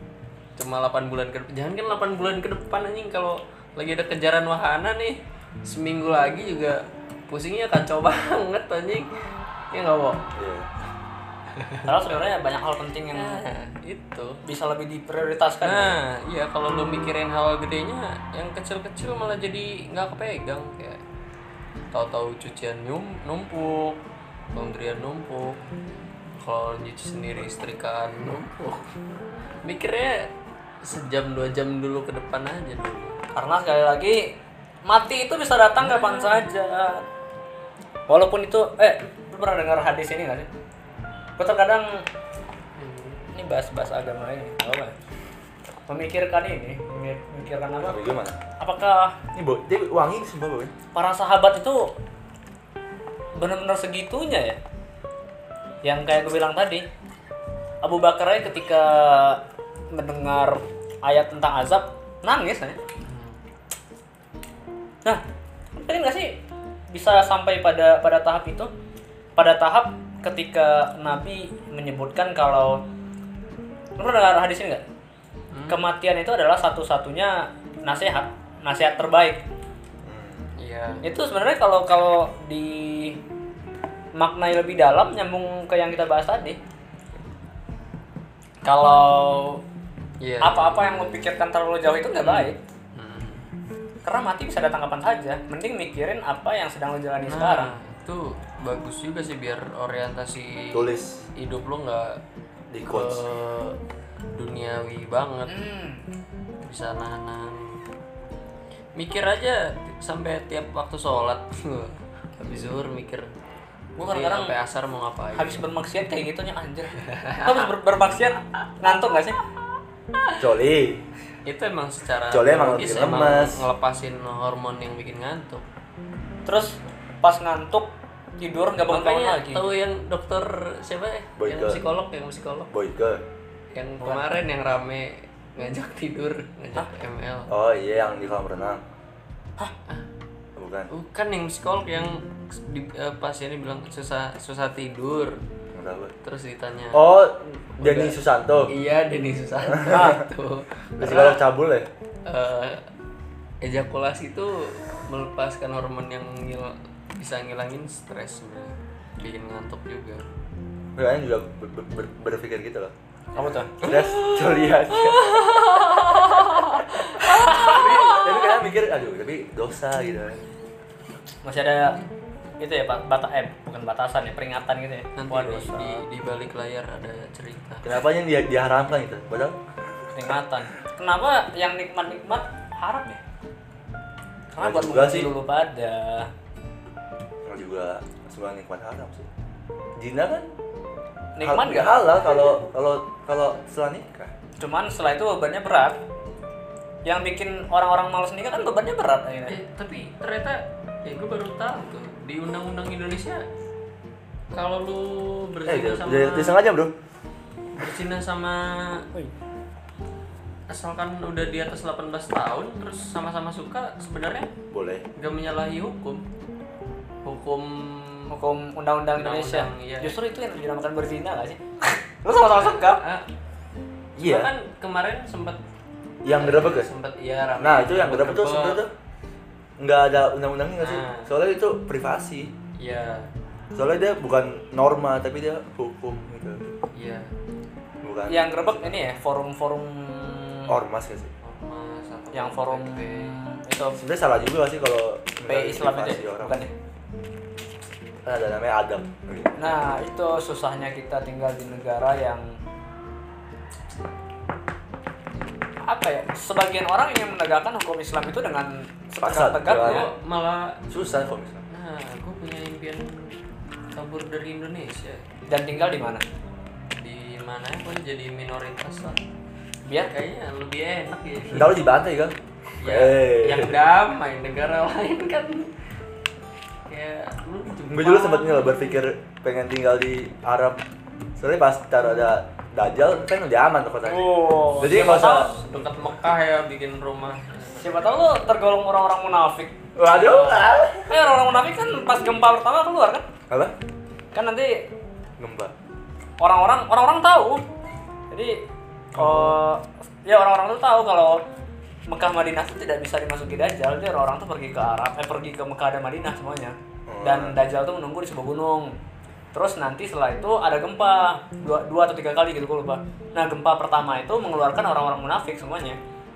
cuma 8 bulan ke jangan kan 8 bulan ke depan anjing kalau lagi ada kejaran wahana nih seminggu lagi juga pusingnya kacau banget anjing ya nggak mau Iya. Padahal sebenarnya banyak hal penting yang nah itu bisa lebih diprioritaskan. nah iya kalau lu mikirin hal gedenya yang kecil-kecil malah jadi nggak kepegang kayak tahu-tahu cucian nyum- numpuk laundryan numpuk kalau nyuci sendiri istrikan numpuk mikirnya sejam dua jam dulu ke depan aja dulu Karena sekali lagi mati itu bisa datang kapan saja. Walaupun itu eh lu pernah dengar hadis ini nggak sih? Gue terkadang ini bahas-bahas agama ini, nggak apa? ya. Memikirkan ini, memikirkan apa? tapi gimana Apakah ini bau dia wangi sumpah bau Iya. para sahabat itu benar-benar segitunya ya? Yang kayak gue bilang tadi, Abu Bakar aja ketika mendengar ayat tentang azab nangis ya. Nah, pengen nggak sih bisa sampai pada pada tahap itu? Pada tahap ketika Nabi menyebutkan kalau lu pernah dengar hadis ini nggak? Hmm. Kematian itu adalah satu-satunya nasihat, nasihat terbaik iya itu sebenarnya kalau kalau di maknai lebih dalam nyambung ke yang kita bahas tadi kalau iya apa-apa yang lo pikirkan terlalu jauh itu nggak baik Hmm. karena mati bisa datang kapan saja mending mikirin apa yang sedang lo jalani Nah, sekarang itu bagus juga sih biar orientasi tulis hidup lo nggak di ke quotes duniawi banget hmm. bisa nahan mikir aja ti- sampai tiap waktu sholat habis zuhur mikir Gua gue kadang-kadang sampai asar mau ngapain habis bermaksiat kayak gitunya anjir Lo habis ber- bermaksiat ngantuk nggak sih coli itu emang secara Jolnya emang biologis lebih lemes. ngelepasin hormon yang bikin ngantuk terus pas ngantuk tidur nggak bangun bangun makanya lagi tahu yang dokter siapa ya yang Boyke. psikolog yang psikolog boy ke yang kemarin yang rame ngajak tidur ngajak ML oh iya yang di kolam renang bukan bukan yang psikolog yang di, eh, pasiennya bilang susah susah tidur nggak tahu gue. terus ditanya oh Denny Susanto Iya, Denny Iya, Susanto. Tuh. psikolog cabul ya Eh, ejakulasi itu melepaskan hormon yang ngil- bisa ngilangin stres sebenarnya bikin ngantuk juga Kalian juga ber- ber- ber- berpikir gitu loh. ya. Kamu tuh? Terus coli aja. tapi, tapi kalian mikir, aduh, tapi dosa gitu. Masih ada itu ya bat bata eh bukan batasan ya peringatan gitu ya. nanti Waduh, di, di, di balik layar ada cerita Kenapa yang dia diharamkan gitu? Padahal peringatan. Kenapa yang nikmat-nikmat haram ya? Karena Nggak buat juga menguji sih. dulu pada kalau juga sebuah nikmat haram sih. Zina kan nikmat hal- nggak? halal kalau kalau kalau setelah nikah. Cuman setelah itu bebannya berat. Yang bikin orang-orang malas nikah kan bebannya berat akhirnya. Eh, tapi ternyata ya gue baru tahu tuh di undang-undang Indonesia kalau lu Eh, berzina udah, sama udah, udah sengaja bro. berzina sama asalkan udah di atas 18 tahun terus sama-sama suka sebenarnya Boleh. gak menyalahi hukum hukum Hukum undang-undang Indonesia. Undang-undang, iya. Justru itu yang dinamakan berzina gak sih? Lu sama-sama suka? ah, bahkan kan Iya. kan kemarin sempat Yang berapa guys? sempat ya rame Nah itu yang berapa Gerebek. tuh sebenarnya tuh nggak ada undang-undangnya nggak sih? Nah. Soalnya itu privasi. ya Soalnya dia bukan norma tapi dia hukum gitu. ya Bukan. Yang grebek ini ya, forum-forum ormas ya sih. ormas atau yang forum PKP. itu Sebenarnya salah juga sih kalau P Islam itu privasi ya? orang. bukan ya? Kan ada namanya Adam. Nah, itu susahnya kita tinggal di negara yang apa ya? Sebagian orang yang menegakkan hukum Islam itu dengan Paksa, Gua setegak-tegaknya. malah Susah kalau misalnya. nah gue punya impian kabur dari Indonesia dan tinggal di mana? di mana pun jadi minoritas lah Biar kayaknya lebih enak ya Ntar lu dibantai kan? Iya. ya Hey. yang damai negara lain kan kayak lu Gue dulu sempet nih loh berpikir pengen tinggal di Arab. Soalnya pas ntar ada Dajjal kan udah aman tuh kotanya. Oh, Jadi siapa nggak usah. tahu- dekat Mekah ya bikin rumah Siapa tahu lo tergolong orang-orang munafik. Waduh. ah. Eh, orang-orang munafik kan pas gempa pertama keluar kan? Apa? Kan nanti Gempa. orang-orang orang-orang tahu. Jadi oh ya orang-orang tuh tahu kalau Mekah Madinah tuh tidak bisa dimasuki Dajjal. Jadi orang-orang tuh pergi ke Arab, eh pergi ke Mekah dan Madinah semuanya. Dan Dajjal tuh menunggu di sebuah gunung. Terus nanti setelah itu ada gempa dua, dua atau tiga kali gitu gue lupa. Nah gempa pertama itu mengeluarkan orang-orang munafik semuanya.